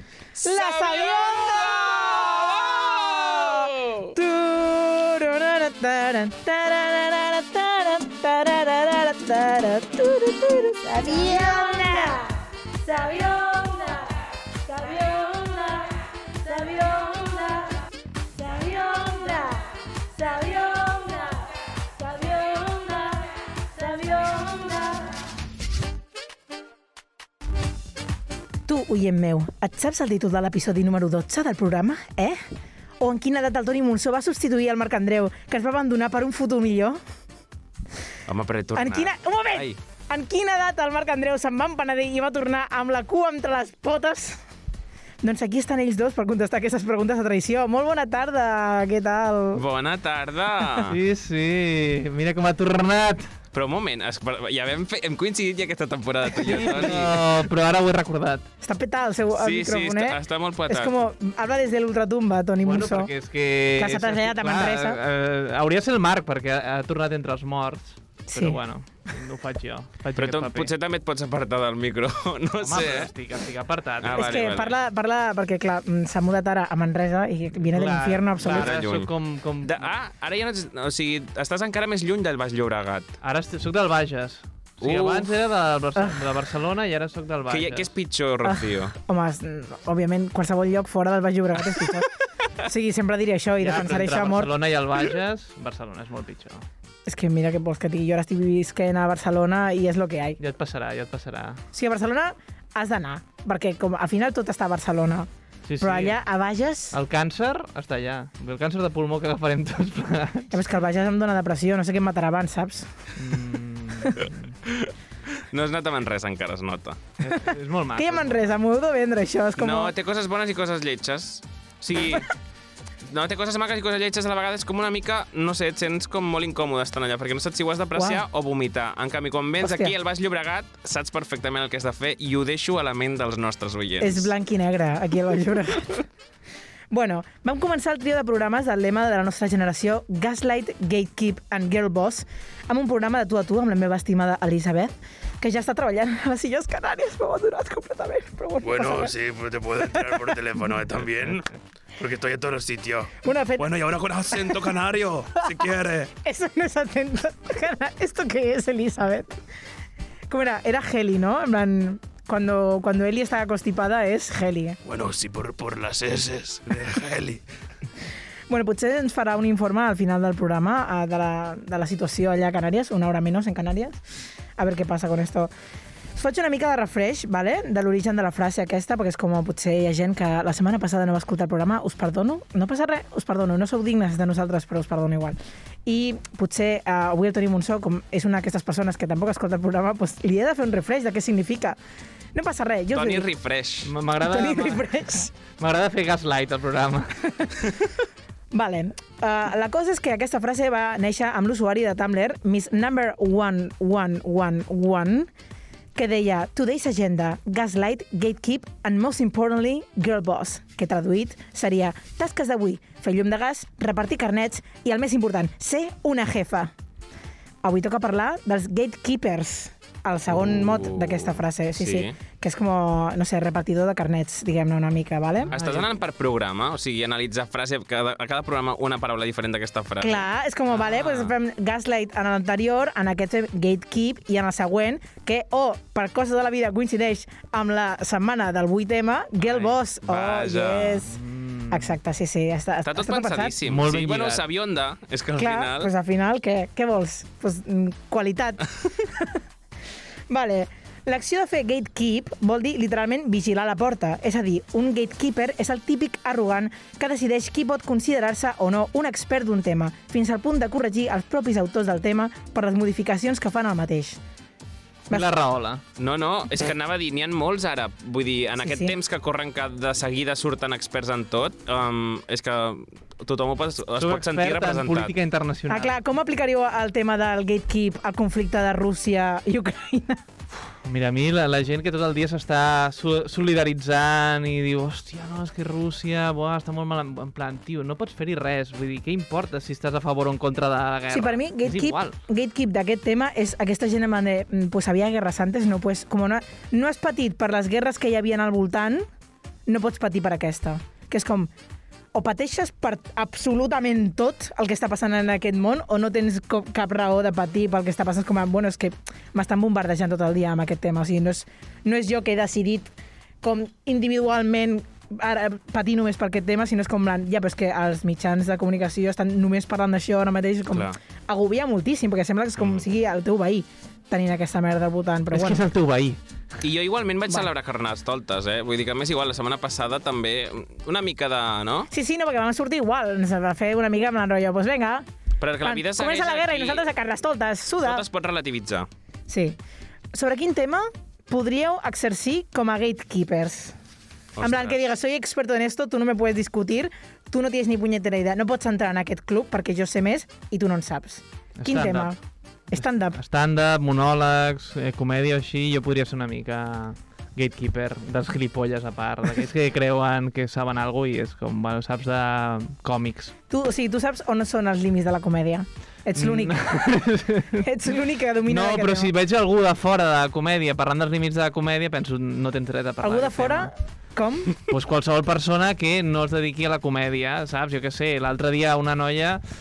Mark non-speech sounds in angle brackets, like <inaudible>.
La Sabionda! Sabiona, Sabiona, Sabiona, Sabiona, Sabiona, Sabiona, Sabiona, Sabiona. Tu, oient meu, et saps el títol de l'episodi número 12 del programa, eh? O en quina edat el Toni Monzó va substituir el Marc Andreu, que es va abandonar per un futur millor? Home, però he tornat. En quina... Un moment! Ai, En quina edat el Marc Andreu se'n va empenedir i va tornar amb la cua entre les potes? Doncs aquí estan ells dos per contestar aquestes preguntes de traïció. Molt bona tarda, què tal? bona tarda. Sí. Sí, sí, mira com ha tornat. Però un moment, es, per- ja hem, fe, hem coincidit ja aquesta temporada tu i jo, Toni. No, però ara ho he recordat. Està petat el seu el Sí, sí, micròfon, està- eh? està molt És petat. com... Habla des de l'ultratumba, Toni Bueno, Monzó. perquè és que... Que s'ha traslladat a Clar, Manresa. eh, hauria de ser el Marc, perquè ha, ha tornat entre els morts. Sí. Però bueno, no ho faig jo. Faig Però aquest tu paper. potser també et pots apartar del micro, <laughs> no Home, sé. però eh? estic, estic apartat. Ah, és vale, que vale. parla, parla... Perquè, clar, mm, s'ha mudat ara a Manresa i viene de Clar, l'infierno absolut. clar, Ara Lluny. soc com... com... De, ah, ara ja no ets, o sigui, estàs encara més lluny del Baix Llobregat. Ara estic, soc del Bages. O sigui, Uf. abans era de, Barce Ah. de Barcelona i ara sóc del Que, Bages. hi- que és pitjor, Rocío? Home, és- òbviament, qualsevol lloc fora del Baix Llobregat és pitjor. o sigui, sempre diré això i ja, defensaré entre això a mort. Barcelona i el Bages, Barcelona és molt pitjor. És que mira què vols que et digui, jo ara estic visquent a Barcelona i és lo que hi ha. Ja et passarà, ja et passarà. O sigui, a Barcelona has d'anar, perquè com, al final tot està a Barcelona. Sí, Però allà, a Bages... El càncer està allà. El càncer de pulmó que agafarem tots <laughs> plegats. Ja veus que el Bages em dóna depressió, no sé què em matarà abans, saps? Mm, No has anat a Manresa encara, es nota. és, és molt maco. Que ja Manresa, m'ho heu de vendre, això. És com... No, té coses bones i coses lletges. O <laughs> sigui, no, té coses maques i coses lletges a la vegada. És com una mica, no sé, et sents com molt incòmode estant allà, perquè no saps si ho has d'apreciar o vomitar. En canvi, quan vens Hòstia. aquí al Baix Llobregat, saps perfectament el que has de fer i ho deixo a la ment dels nostres oients. És blanc i negre, aquí a la Llobregat. Bueno, vam començar el trio de programes del lema de la nostra generació Gaslight, Gatekeep and Girl Boss amb un programa de tu a tu amb la meva estimada Elisabet, que ja està treballant a les Illes Canàries, m'ho ha donat completament. Però bueno, no passa Bueno, res. sí, pues te puedo entrar por teléfono ¿eh? también, porque estoy en todos sitios. Bueno, de fet, Bueno, y ahora con acento canario, si quieres. Eso no es atento. <laughs> ¿Esto qué es, Elizabeth? ¿Cómo era? Era Heli, ¿no? En plan, cuando, cuando Eli estaba constipada es Heli. Bueno, sí, por, por las heces de Heli. Bueno, potser ens farà un informe al final del programa eh, de la, de la situació allà a Canàries, una hora menys en Canàries. A veure què passa con esto. Us faig una mica de refresh, ¿vale? de l'origen de la frase aquesta, perquè és com potser hi ha gent que la setmana passada no va escoltar el programa, us perdono, no passa res, us perdono, no sou dignes de nosaltres, però us perdono igual. I potser eh, avui el Toni Monzó, com és una d'aquestes persones que tampoc escolta el programa, doncs li he de fer un refresh de què significa. No passa res, jo us ho Toni dic. Refresh. M- M'agrada Toni m'a- Refresh. m'agrada fer gaslight al programa. Vale. Uh, la cosa és que aquesta frase va néixer amb l'usuari de Tumblr, Miss Number 1111, que deia Today's Agenda, Gaslight, Gatekeep and most importantly, Girl Boss, que traduït seria tasques d'avui, fer llum de gas, repartir carnets i el més important, ser una jefa. Avui toca parlar dels gatekeepers, el segon Uh, uh, mot d'aquesta frase, sí, sí, sí. sí, que és com, no sé, repartidor de carnets, diguem-ne una mica, vale? Estàs anant per programa? O sigui, analitzar frase a cada, a cada programa una paraula diferent d'aquesta frase. Clar, és com, Ah. vale, pues fem Gaslight en l'anterior, en aquest fem Gatekeep i en el següent, que o oh, per coses de la vida coincideix amb la setmana del 8M, Girl Ai, Boss. Oh, vaja. yes. Exacte, sí, sí. Està, Està tot està pensadíssim. Molt sí, ben bueno, lligat. sabionda, és que al Clar, final... pues al final, què, què vols? Pues, mm, <laughs> qualitat. vale. L'acció de fer gatekeep vol dir literalment vigilar la porta. És a dir, un gatekeeper és el típic arrogant que decideix qui pot considerar-se o no un expert d'un tema, fins al punt de corregir els propis autors del tema per les modificacions que fan al mateix. Vas- La raola. No, no, és que anava a dir, n'hi ha molts ara. Vull dir, en Sí, sí, aquest sí. sí. temps que corren que de seguida surten experts en tot, um, és que tothom ho pot, es Sóc pot sentir experta en representat. política internacional. Ah, clar, com aplicaríeu el tema del gatekeep al conflicte de Rússia i Ucraïna? Mira, a mi la, la gent que tot el dia s'està so- solidaritzant i diu hòstia, no, és que Rússia, buah, està molt mal... En, en plan, tio, no pots fer-hi res. Vull dir, què importa si estàs a favor o en contra de la guerra? Sí, per mi, És gatekeep, igual. gatekeep d'aquest tema és aquesta gent en plan de, "Mm, pues havia guerres antes, no, pues, com no, no has patit per les guerres que hi havia al voltant, no pots patir per aquesta. Que és com, o pateixes per absolutament tot el que està passant en aquest món o no tens co- cap raó de patir pel que està passant. És Com, a, bueno, és que m'estan bombardejant tot el dia amb aquest tema. O sigui, no és, no és jo que he decidit com individualment ara patir només per aquest tema, sinó és com, en plan, ja, però és que els mitjans de comunicació estan només parlant d'això ara mateix, com Clar. Mm. agobia moltíssim, perquè sembla que és com sigui el teu veí tenint aquesta merda al voltant, però És que és bueno. el teu veí. I jo igualment vaig celebrar Carnestoltes, eh? Vull dir que, a més, igual, la setmana passada també una mica de... no? Sí, sí, no, perquè vam sortir igual, ens va fer una mica amb l'enrotllo, doncs pues vinga, Però que la vida Quan segueix Comença la guerra aquí, i nosaltres a Carnestoltes, suda. Tot es pot relativitzar. Sí. Sobre quin tema podríeu exercir com a gatekeepers? Ostres. En plan que digues, soy experto en esto, tú no me puedes discutir, tú no tienes ni punyetera idea, no pots entrar en aquest club perquè jo sé més i tu no en saps. Quin tema? Stand-up. Stand-up. Stand-up, monòlegs, eh, comèdia o així, jo podria ser una mica gatekeeper dels gilipolles a part, d'aquells que creuen que saben alguna i és com, bueno, saps de còmics. Tu, o sigui, tu saps on són els límits de la comèdia. Ets l'únic. <laughs> Ets l'únic que domina Mm. no, aquest però tema. si veig algú de fora de comèdia parlant dels límits de la comèdia, penso, no tens dret a parlar Algú de d'aquest fora, tema. <laughs> com? Pues qualsevol persona que no es dediqui a la comèdia, saps? Jo què sé, l'altre dia una noia